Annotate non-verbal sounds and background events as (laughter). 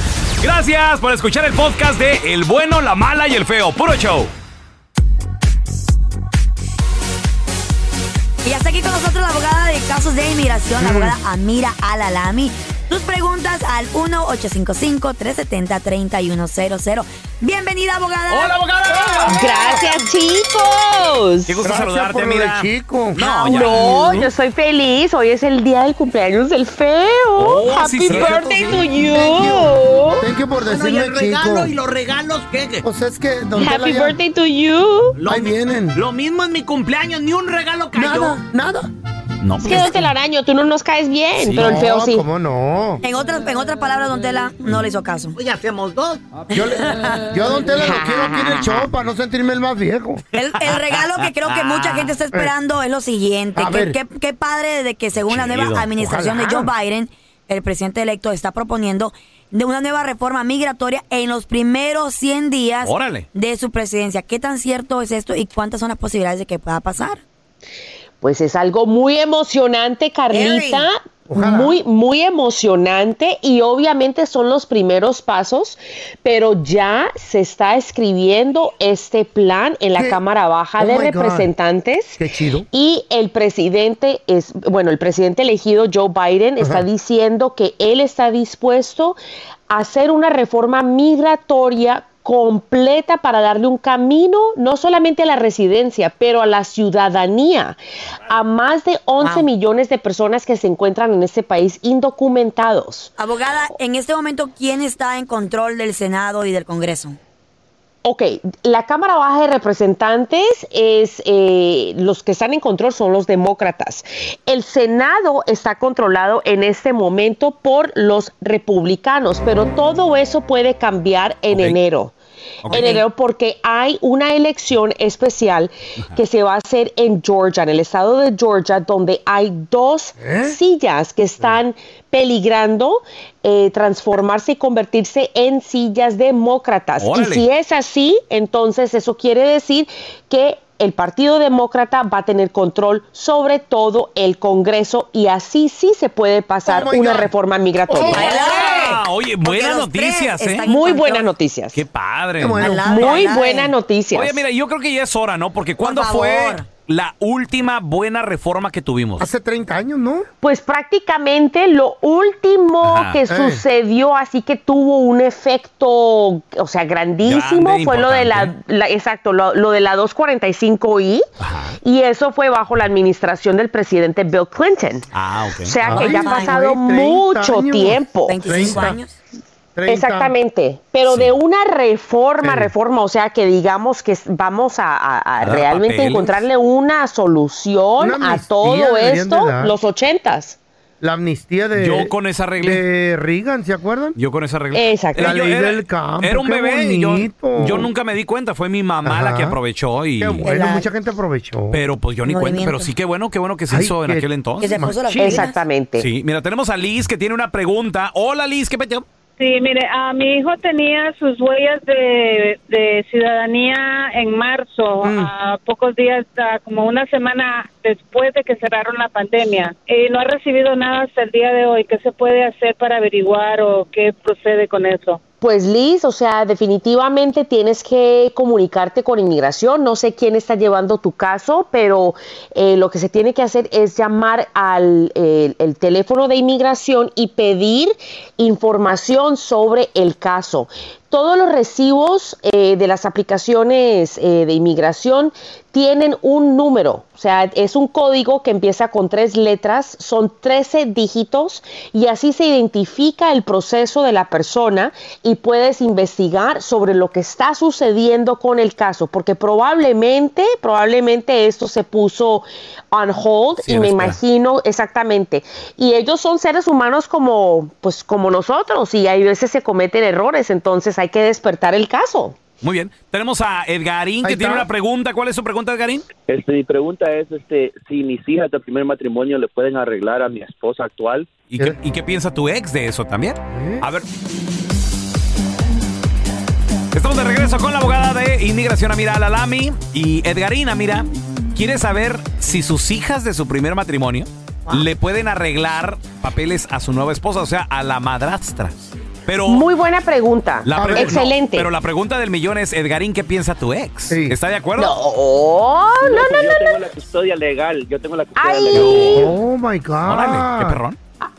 Gracias por escuchar el podcast de El Bueno, la Mala y el Feo. Puro show. Y hasta aquí con nosotros la abogada de casos de inmigración, la Mm. abogada Amira Alalami. Tus preguntas al 1-855-370-3100. Bienvenida, abogada. ¡Hola, abogada! Gracias, chicos. Qué gusto Gracias saludarte, por lo de mira. chico. No, ya. No, yo soy feliz. Hoy es el día del cumpleaños del feo. Oh, Happy sí, cierto, birthday sí. to Thank you. you. Thank you por Bueno, y decirme el regalo y chico. los regalos, ¿qué? qué? Pues es que don Tela Happy ya- birthday to you. Lo Ahí mi- vienen. Lo mismo en mi cumpleaños, ni un regalo cayó. Nada, nada. No, Es que don telaraño, tú no nos caes bien, Sí. pero el feo Este. sí. No, ¿Cómo no? En otras, en otras palabras, don Tela no le hizo caso. Hoy hacemos dos. Yo, le- yo a don Tela (laughs) lo quiero aquí en el show para no sentirme el más viejo. El, el regalo que creo que mucha gente está esperando es lo siguiente. A Qué, ver. qué- qué padre de que según la Chido, nueva administración de ojalá. Joe Biden, el presidente electo está proponiendo de una nueva reforma migratoria en los primeros 100 días Órale. de su presidencia. ¿Qué tan cierto es esto y cuántas son las posibilidades de que pueda pasar? Pues es algo muy emocionante, Carlita. Ojalá. Muy, muy emocionante y obviamente son los primeros pasos, pero ya se está escribiendo este plan en la ¿Qué? Cámara Baja Oh de my God. Representantes. Qué chido. Y el presidente es, bueno, el presidente elegido Joe Biden está diciendo que él está dispuesto a hacer una reforma migratoria completa para darle un camino no solamente a la residencia, pero a la ciudadanía, a más de 11 Wow. millones de personas que se encuentran en este país indocumentados. Abogada, en este momento, ¿quién está en control del Senado y del Congreso? Ok, la Cámara Baja de Representantes es eh, los que están en control son los demócratas. El Senado está controlado en este momento por los republicanos, pero todo eso puede cambiar en Ok. enero. Ok. En enero porque hay una elección especial que se va a hacer en Georgia, en el estado de Georgia, donde hay dos ¿Eh? sillas que están peligrando eh, transformarse y convertirse en sillas demócratas. Órale. Y si es así, entonces eso quiere decir que el Partido Demócrata va a tener control sobre todo el Congreso y así sí se puede pasar Oh, my una God. reforma Oh, migratoria. Ah, oye, Porque buenas los tres noticias, ¿eh? están en Muy control. buenas noticias. Qué padre. Qué bueno. Alá- Muy Alá- buenas noticias. Oye, mira, yo creo que ya es hora, ¿no? Porque Por ¿cuándo fue favor. la última buena reforma que tuvimos? Hace 30 años, ¿no? Pues prácticamente lo último Ajá. que Eh. sucedió, así que tuvo un efecto, o sea, grandísimo, Grande, fue lo de la, importante. la- exacto, lo, lo de la 245i, Ajá. y eso fue bajo la administración del presidente Bill Clinton. Ah, O ok. sea que Ay, ya ha güey, pasado 30 mucho años. tiempo. 25 30. años. 30. Exactamente, pero de una reforma, Sí. reforma, o sea que digamos que s- vamos a, a- a dar realmente papeles. encontrarle una solución Una a amnistía todo deberían de esto, dar. los ochentas. La amnistía de. Yo con esa regla. De Reagan, ¿se acuerdan? Yo con esa regla. Exacto. Era La yo- ley era- del campo, Era un qué bebé. y Yo, bonito. yo nunca me di cuenta. Fue mi mamá la Ajá. que aprovechó y. Qué bueno, La- mucha gente aprovechó. Pero pues yo ni cuenta. Movimiento. Pero sí, qué bueno, qué bueno que se Ay, hizo en qué- aquel Que entonces. se puso la Machín. Exactamente. Sí, mira, tenemos a Liz que tiene una pregunta. Hola Liz, ¿qué peteo? Sí, mire, a mi hijo tenía sus huellas de, de ciudadanía en marzo, Mm. a pocos días, a como una semana después de que cerraron la pandemia. Y no ha recibido nada hasta el día de hoy. ¿Qué se puede hacer para averiguar o qué procede con eso? Pues Liz, o sea, definitivamente tienes que comunicarte con inmigración. No sé quién está llevando tu caso, pero eh, lo que se tiene que hacer es llamar al eh, el teléfono de inmigración y pedir información sobre el caso. Todos los recibos eh, de las aplicaciones eh, de inmigración tienen un número, o sea, es un código que empieza con tres letras, son 13 dígitos y así se identifica el proceso de la persona y puedes investigar sobre lo que está sucediendo con el caso, porque probablemente, probablemente esto se puso on hold Sí, y en me espera. imagino exactamente. Y ellos son seres humanos como, pues, como nosotros y hay veces se cometen errores, entonces hay que despertar el caso. Muy bien. Tenemos a Edgarín que Ahí tiene está. una pregunta. ¿Cuál es su pregunta, Edgarín? Este, mi pregunta es, este, si mis hijas de primer matrimonio le pueden arreglar a mi esposa actual. ¿Y qué, ¿Eh? y qué piensa tu ex de eso también? ¿Eh? A ver. Estamos de regreso con la abogada de inmigración Amira Alalami y Edgarina Mira. Quiere saber si sus hijas de su primer matrimonio le pueden arreglar papeles a su nueva esposa, o sea, a la madrastra. Pero Muy buena pregunta. Ah, la pregu- no, Excelente. pero la pregunta del millón es, Edgarín, ¿qué piensa tu ex? Sí. ¿Está de acuerdo? No, Oh, no, no, yo tengo la custodia legal, yo tengo la custodia legal. Ay, Oh my God. Órale, qué perrón.